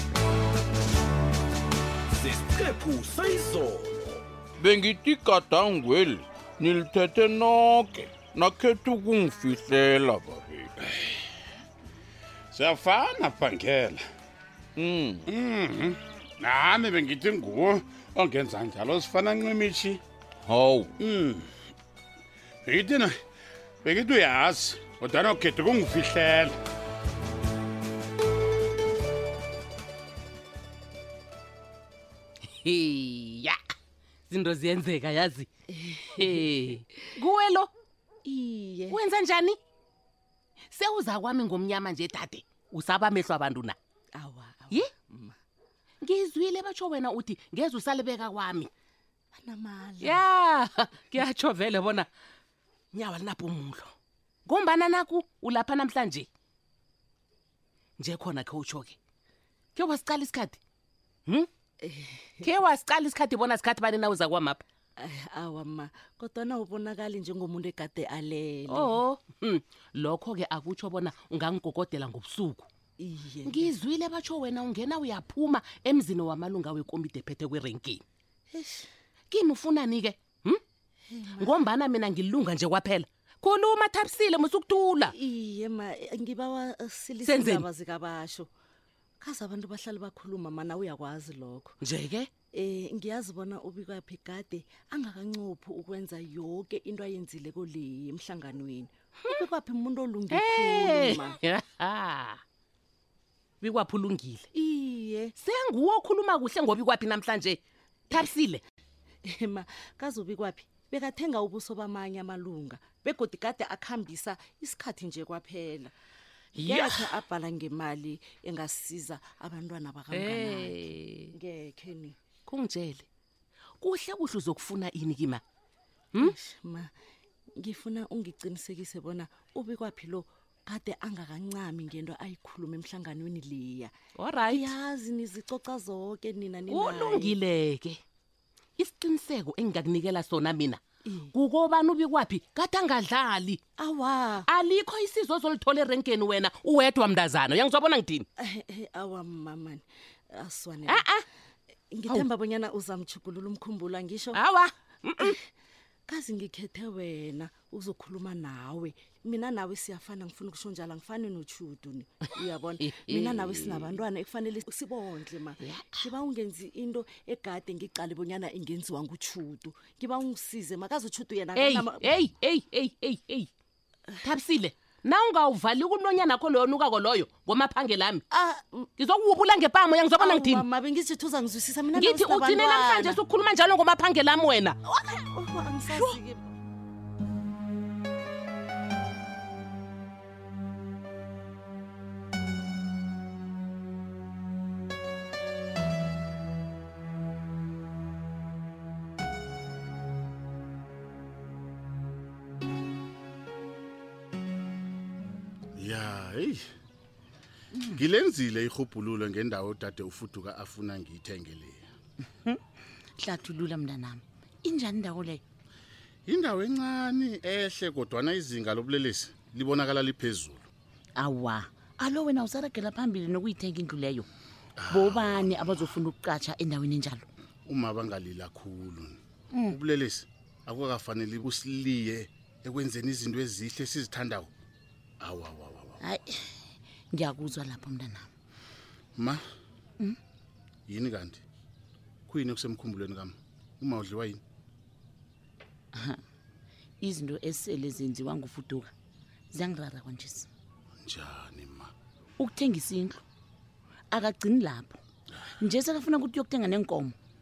sesiqephu sayizolo bengitigadangweli nilithethe noke nakhetha ukungifihlela babethu siyafana phangela mm. Mhm. nami bengithi nguwo ongenza njalo sifana ncimishi hawu bengithi na bengithi uyazi kodwana ukhethe kungifihlela heya zinto ziyenzeka yazi he kuwe lo iye wenza njani sewuza kwami ngomnyama nje dade usaba mehlo abantu na awa awa, Mm. yi ngizwile batsho wena uthi ngeze usalibeka kwami banamala ya kuyatsho vele bona nyawa linapumulo ngombana naku ulapha namhlanje nje khona khe utsho ke khe wasicala isikhathi hm khe wasicala isikhathi bona sikhathi bani na uza kwamapha Ay, awa ma kodwana ubonakali njengomuntu egade alele Oh, hm, lokho-ke akutsho bona ungangigogodela ngobusuku iye ngizwile batsho wena ungena uyaphuma emzini wamalunga wekomide ephethe kwerenkini Eish, kimi ufunani-ke hm? ngombana mina ngilunga nje kwaphela khuluma thabisile musukuthula iye ma ngibawa Senzeni. silisindaba zikabasho khaze abantu bahlale bakhuluma mana uyakwazi lokho nje-ke um ngiyazi bona ubikwaphi gade angakancophi ukwenza yonke into ayenzile koleyi emhlanganweni ubikwaphi umuntu Hey! olungekhuluma Haha. bikwaphulungile iye senguwo okhuluma kuhle ngoba ikwaphi namhlanje thabisile Eh, ma kazobi kwaphi bekathenga ubuso bamanye amalunga begodi kade akhambisa isikhathi nje kwaphela Yah! ngekhe abhala ngemali engasiza abantwana bakamnganakhe Eh, ngekhe ni kungitshele kuhle kuhle uzokufuna ini kima Eish, ma ngifuna ungicinisekise bona ubi kwaphi lo kade angakancami ngento ayikhuluma emhlanganweni leya olright yazi nizicoca zonke nina ninaye. kulungile-ke isiqiniseko engingakunikela sona mina Iye. kukobani ubi kwaphi kade angadlali awa alikho isizo ozolithola erenkeni wena uwedwa mntazana uyangizwa bona ngithini Eh, eh, awa mamani aswane a-a ngithemba bonyana uzamchugulula umkhumbulo angisho awa kazi ngikhethe wena uzokhuluma nawe mina nawe siyafana ngifuna ukusho njalo angifani nochudu ni uyabona mina nawe sinabantwana ekufanele sibondle ma ngiba ungenzi into egade ngicale bonyana ingenziwa nguchudu ngiba ungisize makazi uchudu yena eyi akanama- eyi eyi eyi eyi eyi thabisile na ungawuvali kumlonyana akho loyo nukako loyo ngomaphangela ami Ah, mm, ngizokuwubula ngepamo uyangizwa bona awu, ngithini mama bengizithi uzangizwisisa mina ngithi ugcine namhlanje sukhuluma njalo ngomaphangela ami wena angisazi-ke ya eyi ngilenzile irhubhululo ngendawo dade ufuduka afuna ngiyithengeleyo hlathulula mntanami injani indawo leyo yindawo encane ehle kodwana izinga lobulelesi libonakala liphezulu awa alo wena usaragela phambili nokuyithenga indlu leyo bobani abazofuna ukuqatsha endaweni enjalo Mm. uma bangalila khulu ubulelesi akukakafanele busiliye ekwenzeni izinto ezihle sizithandawo awawawawa hayi ngiyakuzwa lapho mntanami Hmm? ma yini kanti kuyini okusemkhumbulweni kami uma udliwa yini izinto esele zenziwa ngufuduka ziyangirara kwanjesi njani ma ukuthengisa indlu akagcini lapho nje sekafuna ukuthi uyokuthenga nenkomo